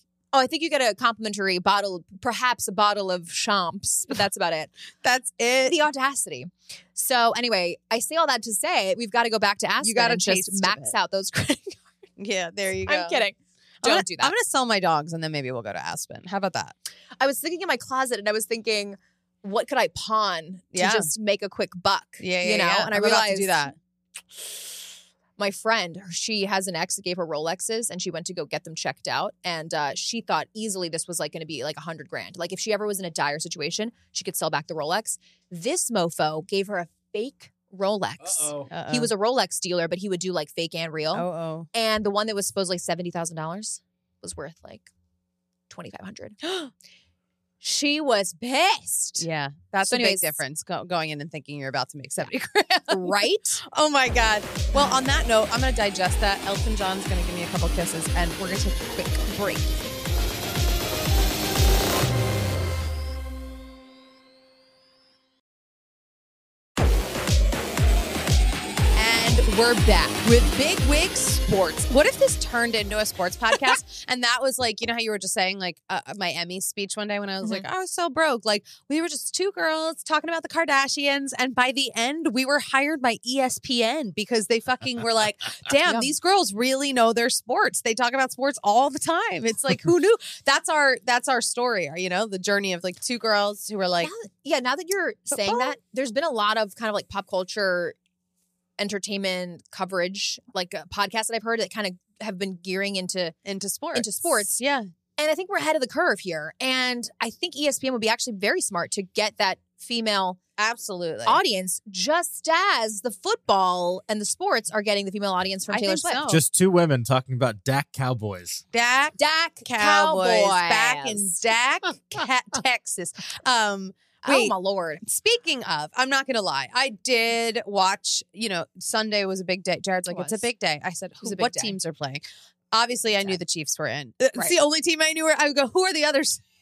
Oh, I think you get a complimentary bottle, perhaps a bottle of champs, but that's about it. That's it. the audacity. So anyway, I say all that to say we've got to go back to Aspen. got a and taste of just max it. out those credit cards. Yeah, there you go. I'm kidding. I'm Don't gonna- do that. I'm gonna sell my dogs and then maybe we'll go to Aspen. How about that? I was thinking in my closet and I was thinking, what could I pawn to Yeah. just make a quick buck? you know. And I I'm about realized to do that. my friend, she has an ex that gave her Rolexes and she went to go get them checked out. And uh, she thought easily this was like going to be like a hundred grand. Like if she ever was in a dire situation, she could sell back the Rolex. This mofo gave her a fake Rolex. He was a Rolex dealer, but he would do like fake and real. oh oh. And the one that was supposedly seventy thousand dollars was worth like twenty five hundred. she was pissed, Yeah, that's So a big anyways- difference go- going in and thinking you're about to make seventy grand. right? Oh my god. Well, on that note, I'm gonna digest that. Elton John's gonna give me a couple kisses, and we're gonna take a quick break. And We're back with Big Wig Sports. What if this turned into a sports podcast? and that was like, you know how you were just saying, like, uh, my Emmy speech one day when I was like, "Oh, I was so broke. Like, we were just two girls talking about the Kardashians. And by the end, we were hired by E ESPN because they fucking were like, damn, Yeah. these girls really know their sports. They talk about sports all the time. It's like, who knew? That's our that's our story, you know, the journey of like two girls who were like, Now- yeah. Now that you're saying Football? that, there's been a lot of kind of like pop culture, entertainment coverage, like uh, podcasts that I've heard that kind of have been gearing into, into sports. Into sports. Yeah. and I think we're ahead of the curve here. And I think E ESPN would be actually very smart to get that female Absolutely. audience, just as the football and the sports are getting the female audience from I Taylor think Swift. so. Just two women talking about Dak Cowboys. Dak Dak Cowboys, back in Cowboys. Dak, Ca- Texas. Um, oh wait. my lord. speaking of, I'm not gonna lie, I did watch. You know, Sunday was a big day. Jared's like, it's a was. big day. I said, was Who, a big what day. teams are playing? Obviously, I day. knew the Chiefs were in. It's Right. the only team I knew. Where I would go, who are the others?